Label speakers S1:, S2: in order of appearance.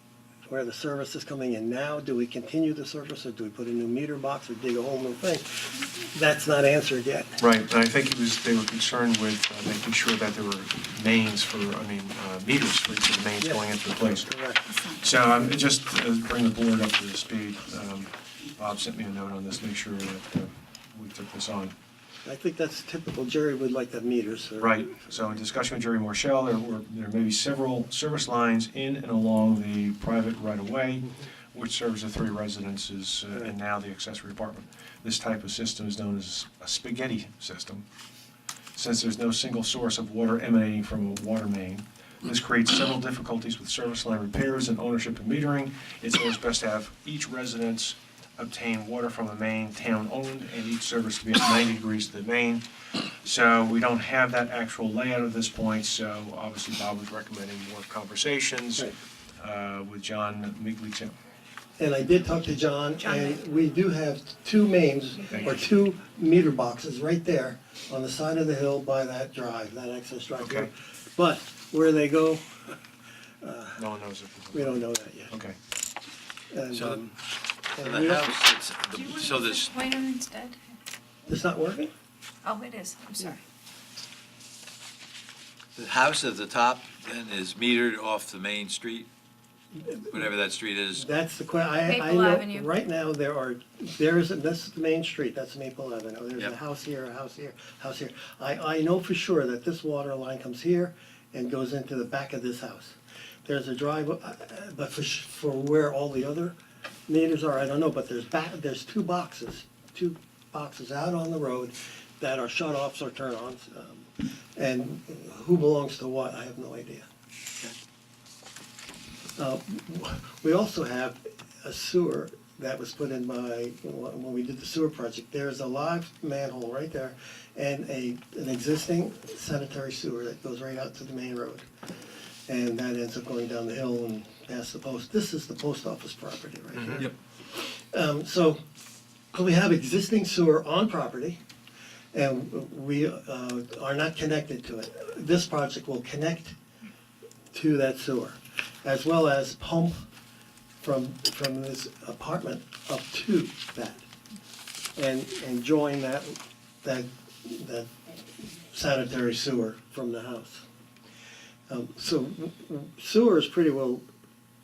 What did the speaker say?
S1: where the service is coming in now, do we continue the service, or do we put a new meter box, or dig a whole new thing? That's not answered yet.
S2: Right, and I think it was, they were concerned with uh, making sure that there were mains for, I mean, uh, meters for each of the mains
S1: Yes.
S2: going into the place.
S1: Correct.
S2: So I'm just uh, bring the board up to the speed. Um, Bob sent me a note on this, make sure that uh, we took this on.
S1: I think that's typical, Jerry would like that meter, so.
S2: Right, so in discussion with Jerry Marshall, there were, there may be several service lines in and along the private right-of-way, which serves the three residences uh, and now the accessory apartment. This type of system is known as a spaghetti system. Since there's no single source of water emanating from a water main, this creates several difficulties with service line repairs and ownership and metering. It's always best to have each residence obtain water from a main town-owned and each service to be at 90 degrees to the main. So we don't have that actual layout at this point, so obviously Bob was recommending more conversations
S1: Right.
S2: uh, with John Migliaccio.
S1: And I did talk to John,
S3: John.
S1: and we do have two mains,
S2: Thank
S1: or
S2: you.
S1: two meter boxes right there on the side of the hill by that drive, that access drive.
S2: Okay.
S1: But where they go,
S2: No one knows
S1: we
S2: if,
S1: don't know that yet.
S2: okay.
S1: And,
S4: So-
S1: um, and we
S4: The
S1: don't-
S4: house,
S3: Do you want
S4: that's,
S3: to
S4: so
S3: use
S4: there's,
S3: the pointer instead?
S1: It's not working?
S3: Oh, it is, I'm sorry.
S4: the house at the top then is metered off the main street, whatever that street is.
S1: That's the que, I, I
S3: Maple Avenue.
S1: know, right now, there are, there is, this is the main street, that's Maple Avenue, there's a
S4: Yep.
S1: house here, a house here, house here. I, I know for sure that this water line comes here and goes into the back of this house. There's a drive, uh, uh, but for, sh- for where all the other meters are, I don't know, but there's back, there's two boxes, two boxes out on the road that are shut-offs or turn-ons, um, and who belongs to what, I have no idea. Uh, We also have a sewer that was put in by, when we did the sewer project, there's a live manhole right there and a, an existing sanitary sewer that goes right out to the main road. And that ends up going down the hill and past the post. This is the post office property right here. Um, so, we have existing sewer on property, and we, uh, are not connected to it. This project will connect to that sewer, as well as pump from, from this apartment up to that. And, and join that, that, that sanitary sewer from the house. Um, so sewer is pretty well